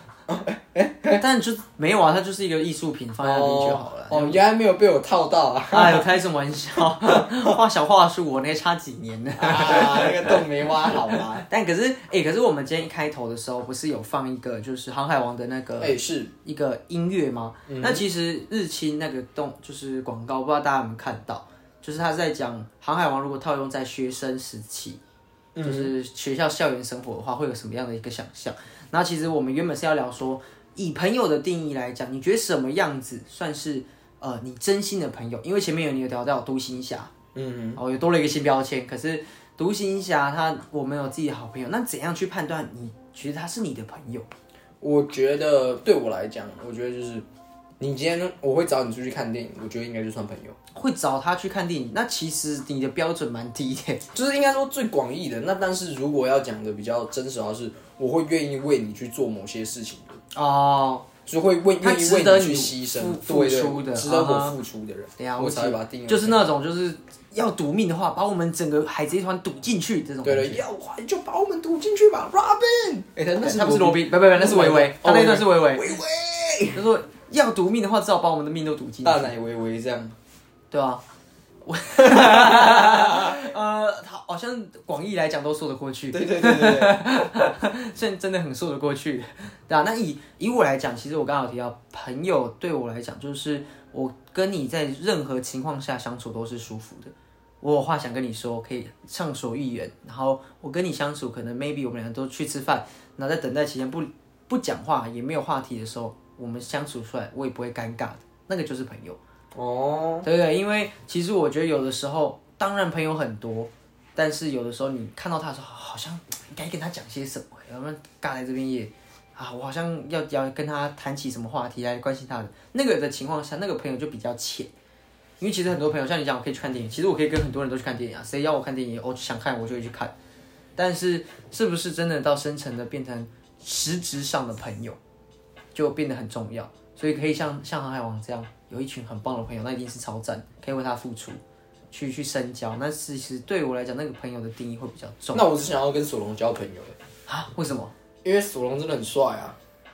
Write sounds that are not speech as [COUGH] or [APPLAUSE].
但就是没有啊，它就是一个艺术品，放在那边就好了。哦，原来没有被我套到 [LAUGHS] 啊！哎呦，开什么玩笑？画小画术，我那差几年呢。啊，那个洞没挖好啊！但可是，哎、可是我们今天一开头的时候，不是有放一个就是《航海王》的那个哎、是一个音乐吗？那其实日清那个动就是广告，不知道大家有没有看到，就是他在讲《航海王》如果套用在学生时期，就是学校校园生活的话，会有什么样的一个想象？然后其实我们原本是要聊说，以朋友的定义来讲，你觉得什么样子算是呃你真心的朋友？因为前面有你有聊到独行侠。嗯，哦，又多了一个新标签。可是独行侠他，我们有自己的好朋友，那怎样去判断你觉得他是你的朋友？我觉得对我来讲，我觉得就是你今天我会找你出去看电影，我觉得应该就算朋友，会找他去看电影，那其实你的标准蛮低的。就是应该说最广义的。那但是如果要讲的比较真实的话是，我会愿意为你去做某些事情，哦，就会为他愿意值为得去你牺牲、付对对付出的值得啊我付出的人，了我解才会把它定义为就是那种就是要赌命的话，把我们整个海贼团赌进去这种。对了，哎要还就把我们赌进去吧，Robin。哎、他那对，是哦他不是罗罗宾，不不不，那是维维，他那一段是维维，维维，他说要赌命的话，只好把我们的命都赌进去。大奶维维这样。对 [LAUGHS] 啊，我呃，他好像广义来讲都说得过去，对对对 [LAUGHS] 对对，真真的很说得过去，对啊。那以以我来讲，其实我刚好提到朋友对我来讲，就是我跟你在任何情况下相处都是舒服的。我有话想跟你说，可以畅所欲言。然后我跟你相处，可能 maybe 我们俩都去吃饭，然后在等待期间不不讲话，也没有话题的时候，我们相处出来，我也不会尴尬的，那个就是朋友。哦，对不对？因为其实我觉得有的时候，当然朋友很多，但是有的时候你看到他的时候，好像应该跟他讲些什么，要不然尬在这边也啊，我好像要要跟他谈起什么话题来关心他的那个的情况下，那个朋友就比较浅。因为其实很多朋友像你讲，我可以去看电影，其实我可以跟很多人都去看电影啊，谁要我看电影，我想看我就会去看。但是是不是真的到深层的变成实质上的朋友，就变得很重要。所以可以像像航海王这样，有一群很棒的朋友，那一定是超赞，可以为他付出，去去深交。那其实对我来讲，那个朋友的定义会比较重那我是想要跟索隆交朋友的，啊。 [LAUGHS] 为什么？因为索隆真的很帅啊。